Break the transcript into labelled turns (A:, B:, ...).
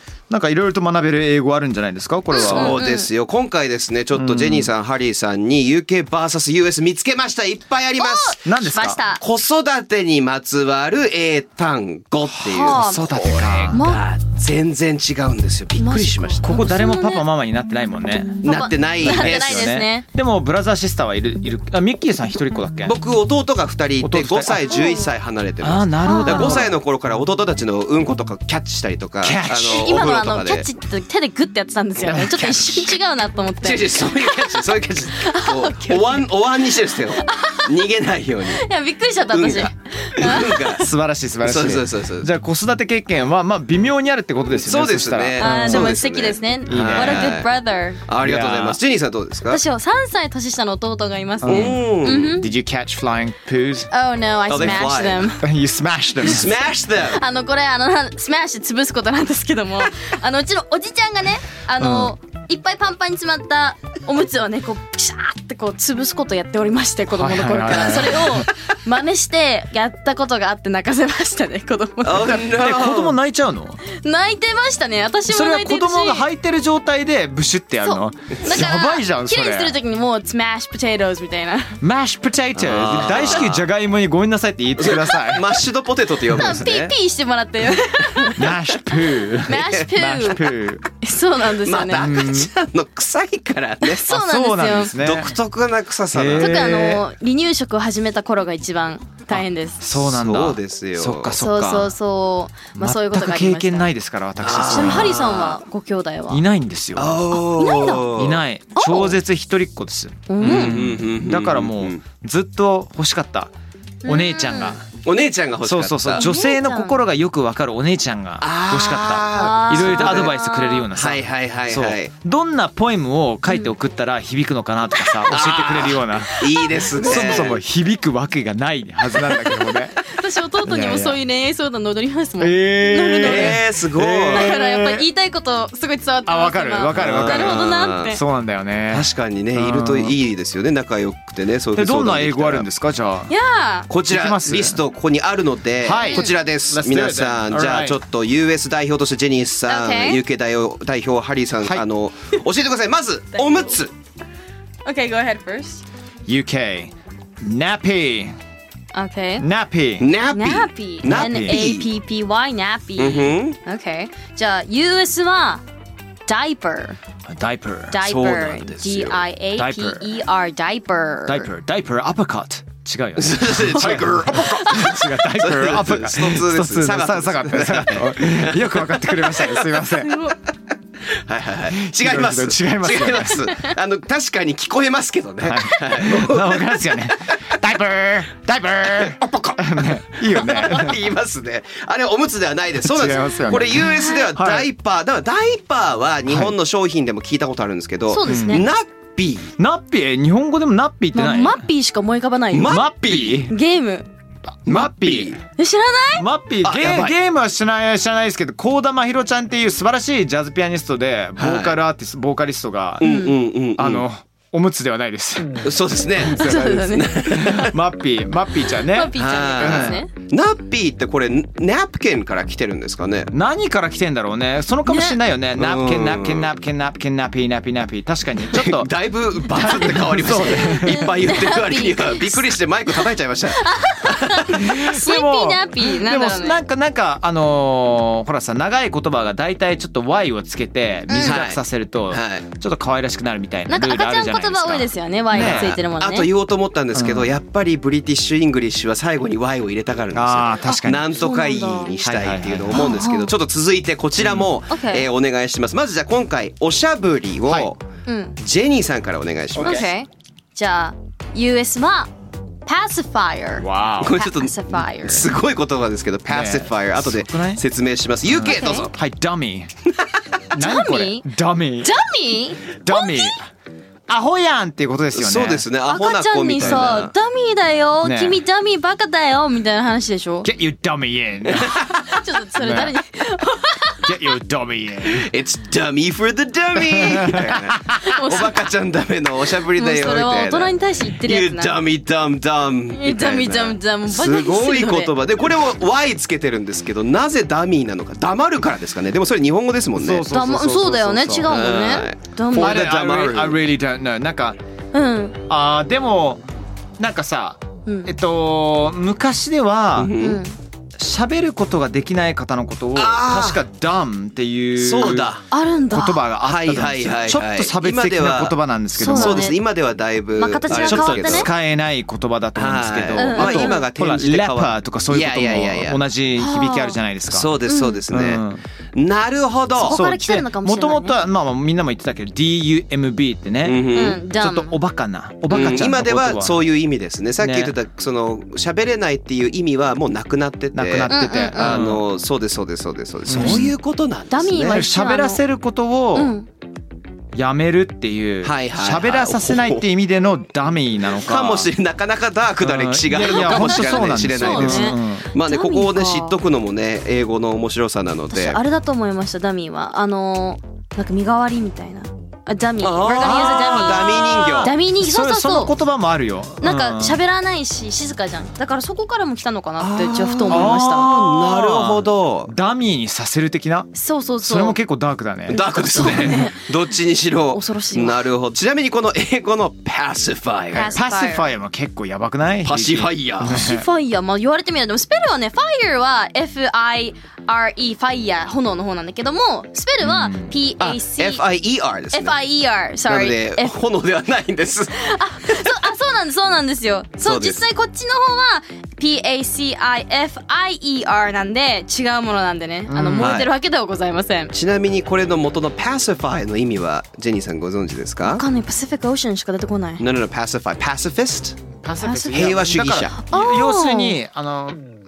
A: なんかいろいろと学べる英語あるんじゃないですかこれは
B: そうですよ今回ですねちょっとジェニーさん、ハリーさんに UKVSUS 見つけましたいっぱいあります
A: 何です
C: 来まし
A: か
C: た
B: 子育てにまつわる英単語っていう
C: はあ
B: 子育て
C: もう
B: が全然違うんですよびっくりしました
A: ここ誰もパパママになってないもんね
B: なってない
C: なって
B: で
C: ない
B: す
C: ですね
A: でもブラザーシスターはいるいるあミッキーさん一人っ子だっけ
B: 僕弟が二人い
A: 弟
B: て
A: 二人
B: 5歳11歳離れて
A: ああ
B: ます
A: なるほど
B: だ5歳の頃から弟たちのうんことかキャッチしたりとか
A: キャッチ
B: あのお
C: 今
B: 風
C: の
B: 呂
C: あ
B: とか
C: の
B: で
C: キャッチって手でグッてやってたんですよねちょっと一瞬違うなと思っ
B: 違
C: て
B: う違うそういうキャッチそういうキャッチこうお椀お椀にしてるんですよ 逃げないように
C: いやびっくりしちゃった
B: 運
C: 私
B: が運が
A: 素晴らしい素晴らしい
B: そうそうそうそう
A: じゃあ子育て経験はまあ微妙にあるってことですよね
B: そうです
A: し
B: ね
A: たら
C: あーで
B: そう
C: も
B: です
C: 素敵ですね
B: いいね
C: What a good brother
B: ありがとうございますジェニーさんどうですか
C: 私は3歳年下の弟がいます
B: う
C: ね
B: ん
A: Did you catch flying poos?
C: Oh no I
B: Oh, they
C: smashed
B: fly.
C: them
A: you smashed them.
B: Smash them
C: あのこれあのなスマッシュ潰すことなんですけど もあのうちのおじちゃんがねあの、いっぱいパンパンに詰まったおむつをねこうピシャーってこう潰すことをやっておりまして子供の
A: はい
C: 頃か
A: はいはい
C: らそれを真似してやったことがあって泣かせましたね子供
B: Oh
A: え子供
B: no
A: 泣いちゃうの
C: 泣いてましたね私
A: そ
C: も
A: れは
C: 泣い
A: 子
C: てるし
A: 供が履いてる状態でブシュってやるの
C: だから
A: やばいじゃんそ
C: 綺麗にする
A: れ
C: 時にもうスマッシュポテトズみたいな
A: マッシュポテト大好きじゃがいもにごめんなさいって言ってくださ い
B: マッシュドポテトって呼ぶん
C: 多
B: です
C: 分ピ
B: ね
C: ーピーしてもらって
A: マッシュプー
C: マッシュプ
A: マッシュプ
C: ー
A: ー
C: そうなんです
B: ま
C: よ
B: あ
C: ね、
B: 赤ちゃんの臭いからね
C: そう
A: あ
C: なんですよ
A: ね
B: 独特な臭さ
A: へー
B: だ
C: 特にあの離乳食を始めた頃が一番大変です
A: そうなんだ
B: そうですよ
A: そっか
C: そ
A: そっ
C: う
A: か
C: そうそう。まあそういうことがあり
A: 全
C: ま
A: く
C: した。。
A: 経験ないいですから
C: ちなみ
A: 私。
C: にハリーさんはご兄弟はい
A: ないんですよ
B: あいないんだ
A: いない超絶一人っ子です
C: うん。
A: だからもうずっと欲しかったお姉ちゃんが
B: お姉ちゃんが欲し
A: そう
B: かった
A: そうそう女性の心がよくわかるお姉ちゃんが欲しかっ
B: あ
A: た
C: ー
A: いろいろとアドバイスくれるような
B: ー
A: さ
B: はいはいはい
A: そう
B: はい
A: どんなポエムを書いて送ったら響くのかなとかさ教えてくれるようない
B: いです ね
A: そもそも響くわけがないはずなんだけどもね
C: 私弟にもそういう恋愛相談の踊りますもん。
A: え
B: えー、すごい、
A: え
C: だからやっぱり言いたいことすごい伝わってます。
A: あわかる
C: 今
A: わかる
B: わかる
C: なるほどなって。
A: そうなんだよね
B: 確かにねいるといいですよね仲良くてねそういう
A: でどんな英語あるん
B: す
A: ですかじゃあ
C: いや
B: こち
A: いき
B: ら
A: ます
B: リストここにあるので、
A: はい
B: こちらです
A: Let's do it
B: 皆さ
A: then.
B: ん
A: Alright.
B: じゃあちょっと US 代表としてジェニーさん、
C: Okay.
B: UK 代表代表ハリーさん、
A: はい
B: あの教えてくださいまずおむつ
C: ー。Okay, go ahead first.
A: UK nappy
C: Okay.
A: nappy
B: ナピ
C: Nappy.
B: Nappy
C: N A P P Y
B: う
C: nappy.
B: んふん
C: Okay. じゃあ US は diaper
A: ダイパー。そうなん
C: diaper
A: ですよ。ダイパー。
C: d-i-a-p-e-r diaper
A: ダイパー、ダイパー、アッパーカット。 違うよね。
B: タイガーアッパーカット
A: 違う、ダイパー、アッパーカット。
B: ストツーです
A: ストツーのさ
B: サ
A: 下が
B: ガッ
A: っ
B: ト
A: て
B: で
A: る、
B: す
A: 下がってるよく分かってくれましたね。 すみません。
B: はいはいはい違います
A: 違いますよね
B: 違いますあの確かに聞こえますけどね、
A: 分かりますよね。ダイパー、ダイパー、 アッパーカット。 いいよね。
B: 言いますね。あれはおむつではな いです。そうなんです
A: 違い
B: よ。
A: ますよね
B: これ US で
A: は
B: は
A: い
B: ダイパー、だからダイパーは日本の商品でも聞いたことあるんですけど、
C: そうですね
B: ナッピー、
A: ナッピー、日本語でもナッピーって
C: まあ
A: ない
C: マッピーしか思い浮かばないよ
B: マ
A: マッピー
C: ゲーム
A: マッピー
C: え知らない
A: マッピー
B: あ
A: ゲ
B: やば
A: ー
B: い
A: ゲームは知らない知らないですけど幸田真尋ちゃんっていう素晴らしいジャズピアニストでボーカルアーティスト、ボーカリストが、
B: うんうんうん、
A: あのおむつではないです。
B: そうですね。
C: そうだね
A: マッピー、マッピーちゃんね。
C: マッピーちゃんで
B: は
C: すね
B: い。ナッピーってこれナプキンから来てるんですかね。
A: 何から来てんだろうね。そのかもしれないよね。ナプキ
B: う
A: ン、
B: ん。
A: ナプキン、ナプキン、ナプキン、ナピー、ナピー、ナピー。確かに。ちょっと
B: だいぶバツって変わりましたね。いっぱい言ってる割にはびっくりしてマイク叩いちゃいました。
C: スイピーナッピーな
A: で
C: ん
A: も
C: だろうね
A: なんかなんかあのーほらさ長い言葉が大体ちょっと Y をつけて短くさせると
B: はいはい
A: ちょっと可愛らしくなるみたいな
C: な
A: ん
C: か
A: ルールあ
C: 赤
A: る
C: ち
A: じ
C: ゃ
A: ゃ
C: ん
A: ない
C: 言葉多いで
A: です
C: すよね Y がついてるもんね
B: あと言おうと思ったんですけど、やっぱりブリティッシュ・イングリッシュは最後に Y を入れたがるんですよ。
A: あー確かに
B: なんとか E にしたいっていうのを思うんですけど、ちょっと続いてこちらも、
C: うん OK
B: えーお願いします。まずじゃあ今回、おしゃぶり
A: はい
B: を
C: うん
B: ジェニーさんからお願いします。
C: OK じゃあ US は pacifier
A: わ
B: これちょっと
C: pacifier
B: すごい言葉ですけど、パシファイア、後
A: す
B: で
A: ごくない
B: 説明します。UK どうぞ。
A: おはいダ ミー何これダミー
C: ダミー
A: ダミーアホやんっていうことですよね
B: そうですね、アホな
C: 赤ちゃ
B: 子
C: ん
B: み
C: に
B: たいな
C: さ。ダミーだよ
A: ねえ
C: 君ダミーバカだよみたいな話でしょ
A: Get your dummy in
C: ちょっとそれ誰に
A: Get your dummy in
B: It's dummy for the dummy! みたいなおバカちゃんダメのおしゃぶり
C: も
B: だ
C: う
B: よ
C: そ
B: み
C: れは
B: た
C: 大人。
B: いな
C: に対して言ってる
B: You
C: やつな
B: dummy dumb dumb みたいな
C: You dummy dumb dumb
B: すご
C: バ
B: い
C: カにする
B: 言
C: の
B: 葉でこれを Y つけてるんですけどなぜダミーなのか黙るからですかねでもそれ日本語ですもんね
A: そう
C: だまそうだよね違うもん
B: は
C: ね
B: い
C: ダミ
B: こ
A: I
B: れ
A: don't-
C: ー
A: I
B: 黙
A: really,
B: る
A: I really don't know なんか
C: うん
A: あーでもなんかさ、
C: うん
A: えっと昔では
C: うん
A: 喋ることができない方のことを
B: あ
A: 確
B: ー
A: か「dumb」っていう
B: そう
A: 言
B: だ
C: あるんだ
A: 葉があったと思うん
B: はいはい
A: ですよ
B: はいはい
A: ちょっと差別的な言葉なんですけども
C: 今
B: そ
C: は
B: うですね今ではだいぶ
C: まあ形が
B: ち
A: ち
B: ょ
A: ょ
B: っ
A: っ
B: と
C: 変
A: と
C: わってね
A: 使えない言葉だと思うんですけど、
B: はい
C: まあ今
B: が
A: ほら
B: 転じて
A: レ
B: 変
A: パ
B: わ
A: ーとかそういうこと
B: いやいやいやいや
A: も同じ響きあるじゃないですか。
B: そうですそうですね
A: うん
B: なるほど
C: ここから来てるのかもしれないね
A: もともとは、まあ、みんなも言ってたけど DUMB って
B: うん
A: ね、
B: うん
C: うん
A: ち
C: ダ
A: ょっと
C: ム
A: おバカなおバカちゃんの
B: 今では
A: ことは
B: そういう意味ですねさっき言ってたその喋れないっていう意味はもうなくなってて
A: なくなってて、
C: うんうんうん
B: あのそうですそうですそうですそうです
A: うん
B: そういうことなんです
C: ダ
B: ね
C: ミーは一応あの
A: 喋らせることを、
C: うん
A: やめるっていう
B: はいはいはい
A: 喋らさせないって意味でのダミーなのか
B: かもしれなかなかダークな歴史があるの
A: いやい
B: か
A: や
B: もしれ
A: 本
B: ない
A: 当
B: 知
A: そう
B: れ
A: んですよ
B: ないです
C: そうね
B: まあね
C: ダミ
B: こ
C: ー
B: こをね
C: か
B: 知っとくのもね英語の面白さなの
C: 私
B: で
C: あれだと思いましたダミーはあのーなんか身代わりみたいなあダミー We're gonna use a
B: ダミー人
C: dummy
B: 形
C: ダミー人形そうそう
A: その
C: そう
A: 言葉もあるよ
C: なんか
A: る
C: 喋らないし静かじゃんだからそこからも来たのかなってうちはふと思いました
B: あーなるほど
A: ダミーにさせる的な
C: そうそうそ
A: そ
C: う
A: れも結構ダークだね
B: ダークで すねどっちにしろ
C: 恐ろしいわ
B: なるほどちなみにこの英語のパシファイア
C: パシ
A: パシファイアも結構やばくない
B: パシファ
A: イ
B: イア
C: パシファイヤー、まあ、言われてみればでもスペルはねファイヤーは FIRE ファイヤー炎の方なんだけどもスペルは PAC、
B: あ FIER ですね
C: FIER
B: なの
C: sorry
B: で
C: F
B: 炎ではないんです
C: そうあそうなんですそうなんですよそう
B: そうです
C: 実際こっちの方は PACIFIER なんで違うものなんでねあの燃えてるわけではございません、
B: ちなみにこれの元のパシファイの意味はジェニーさんご存知ですか
C: 他のパシフィックオーシャンしか出てこない
B: なるのパシファイパシフィスト
A: パシファイア
B: 平和主義者
A: だから要するにあの